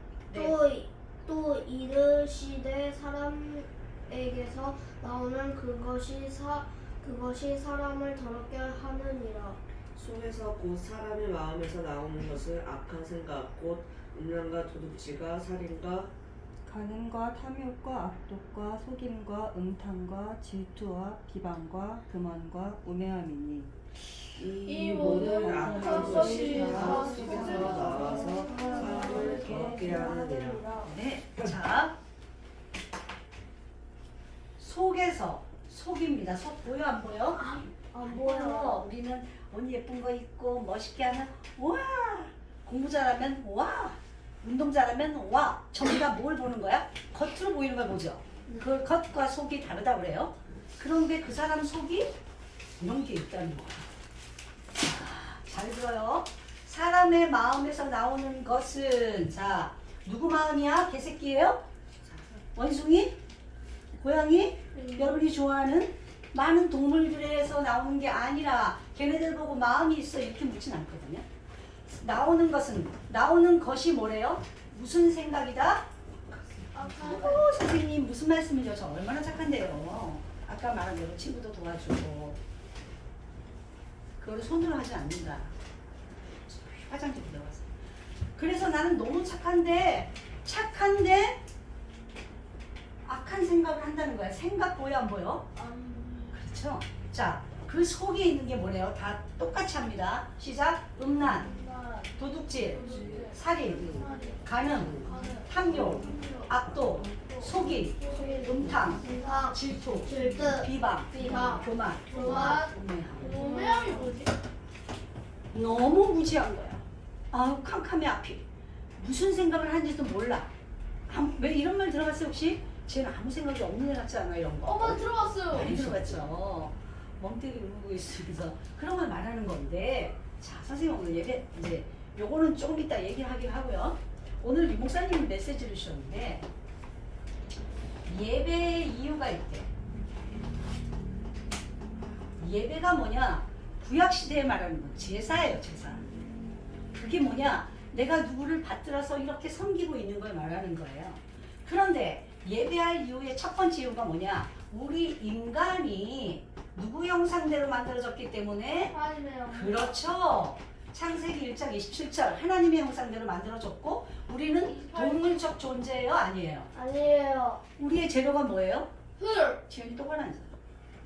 네. 또, 이- 또 이르시되 사람에게서 나오는 그것이 사 그것이 사람을 더럽게 하느니라. 속에서 곧 사람의 마음에서 나오는 것을 악한 생각 곧 음란과 도둑질과 살인과 가늠과 탐욕과 악독과 속임과 음탕과 질투와 비방과 금원과 우매함이니 이, 이 모든 악한 것이 다다 속에서 속에서 나와서 사람을 더럽게 하느니라 네, 자 속에서 속입니다. 속 보여 안 보여? 안 보여. 우리는 옷 예쁜 거 입고 멋있게 하면 와 공부 잘하면 와 운동 잘하면 와 전부 다뭘 보는 거야? 겉으로 보이는 걸 보죠. 그 겉과 속이 다르다 그래요. 그런 게그 사람 속이 이런 게 있다는 거야. 자, 잘 들어요. 사람의 마음에서 나오는 것은 자 누구 마음이야? 개새끼예요? 원숭이? 고양이? 여러분이 좋아하는 많은 동물들에서 나오는 게 아니라 걔네들 보고 마음이 있어 이렇게 묻진 않거든요. 나오는 것은 나오는 것이 뭐래요? 무슨 생각이다? 오, 선생님 무슨 말씀이죠? 저 얼마나 착한데요. 아까 말한 대로 친구도 도와주고 그거를 손으로 하지 않는다. 화장실 들어가서. 그래서 나는 너무 착한데 착한데 악한 생각을 한다는 거야. 생각 보여 안 보여? 그렇죠. 자, 그 속에 있는 게 뭐래요? 다 똑같이 합니다. 시작. 음란, 도둑질, 살인, 간음, 탐욕, 악독, 속임, 음탕, 질투, 질투, 비방, 비방, 교만, 교만, 우매함. 오매함이 뭐지? 너무 무지한 거야. 아우 캄캄해 앞이. 무슨 생각을 하는지도 몰라. 아무- 왜 이런 말 들어봤어요 혹시? 쟤는 아무 생각이 없는 애 같지 않아 이런 거. 어머 들어갔어요. 많이 들어봤죠. 멍때리 울고 있으면서 그런 걸 말하는 건데 자 선생님 오늘 예배 이제 요거는 조금 이따 얘기하긴 하고요. 오늘 유 목사님이 메시지를 주셨는데 예배의 이유가 있대. 예배가 뭐냐? 구약 시대에 말하는 건 제사예요, 제사. 그게 뭐냐? 내가 누구를 받들어서 이렇게 섬기고 있는 걸 말하는 거예요. 그런데 예배할 이유의 첫 번째 이유가 뭐냐? 우리 인간이 누구 형상대로 만들어졌기 때문에 하나님의 그렇죠. 창세기 1장 27절 하나님의 형상대로 만들어졌고 우리는 동물적 존재예요, 아니에요? 아니에요. 우리의 재료가 뭐예요? 흙. 지연이 똑바로 앉아.